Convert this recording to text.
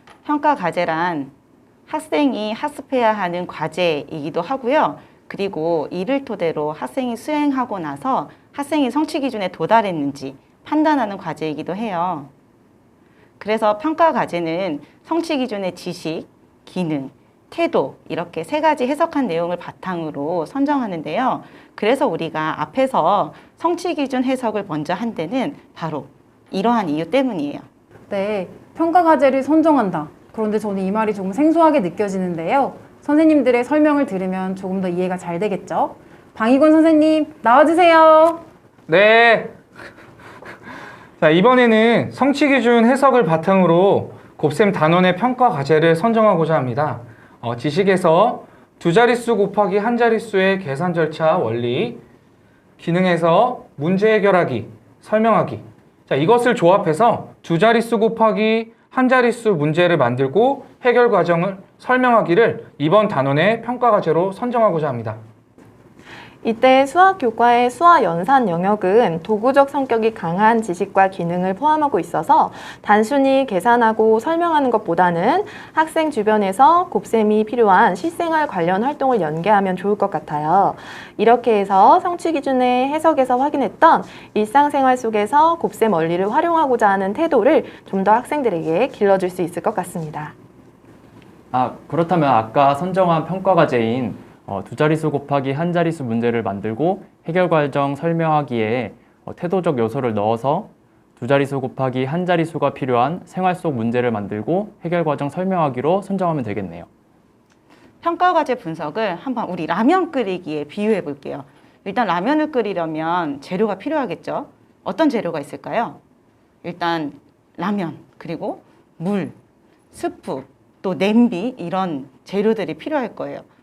평가 과제란 학생이 학습해야 하는 과제이기도 하고요. 그리고 이를 토대로 학생이 수행하고 나서 학생이 성취 기준에 도달했는지 판단하는 과제이기도 해요. 그래서 평가 과제는 성취 기준의 지식, 기능, 태도 이렇게 세 가지 해석한 내용을 바탕으로 선정하는데요. 그래서 우리가 앞에서 성취 기준 해석을 먼저 한 데는 바로 이러한 이유 때문이에요. 네, 평가 과제를 선정한다. 그런데 저는 이 말이 조금 생소하게 느껴지는데요. 선생님들의 설명을 들으면 조금 더 이해가 잘 되겠죠? 방희곤 선생님, 나와주세요. 네. 자, 이번에는 성취 기준 해석을 바탕으로 곱셈 단원의 평가 과제를 선정하고자 합니다. 어, 지식에서 두 자릿수 곱하기 한 자릿수의 계산 절차 원리, 기능에서 문제 해결하기, 설명하기. 자, 이것을 조합해서 두 자릿수 곱하기 한 자릿수 문제를 만들고 해결 과정을 설명하기를 이번 단원의 평가 과제로 선정하고자 합니다. 이때 수학 교과의 수화 연산 영역은 도구적 성격이 강한 지식과 기능을 포함하고 있어서 단순히 계산하고 설명하는 것보다는 학생 주변에서 곱셈이 필요한 실생활 관련 활동을 연계하면 좋을 것 같아요. 이렇게 해서 성취 기준의 해석에서 확인했던 일상생활 속에서 곱셈 원리를 활용하고자 하는 태도를 좀 더 학생들에게 길러줄 수 있을 것 같습니다. 아, 그렇다면 아까 선정한 평가 과제인 어, 두 자릿수 곱하기 한 자릿수 문제를 만들고 해결 과정 설명하기에 어, 태도적 요소를 넣어서 두 자릿수 곱하기 한 자릿수가 필요한 생활 속 문제를 만들고 해결 과정 설명하기로 선정하면 되겠네요. 평가 과제 분석을 한번 우리 라면 끓이기에 비유해 볼게요. 일단 라면을 끓이려면 재료가 필요하겠죠. 어떤 재료가 있을까요? 일단 라면, 그리고 물, 스프, 또 냄비 이런 재료들이 필요할 거예요.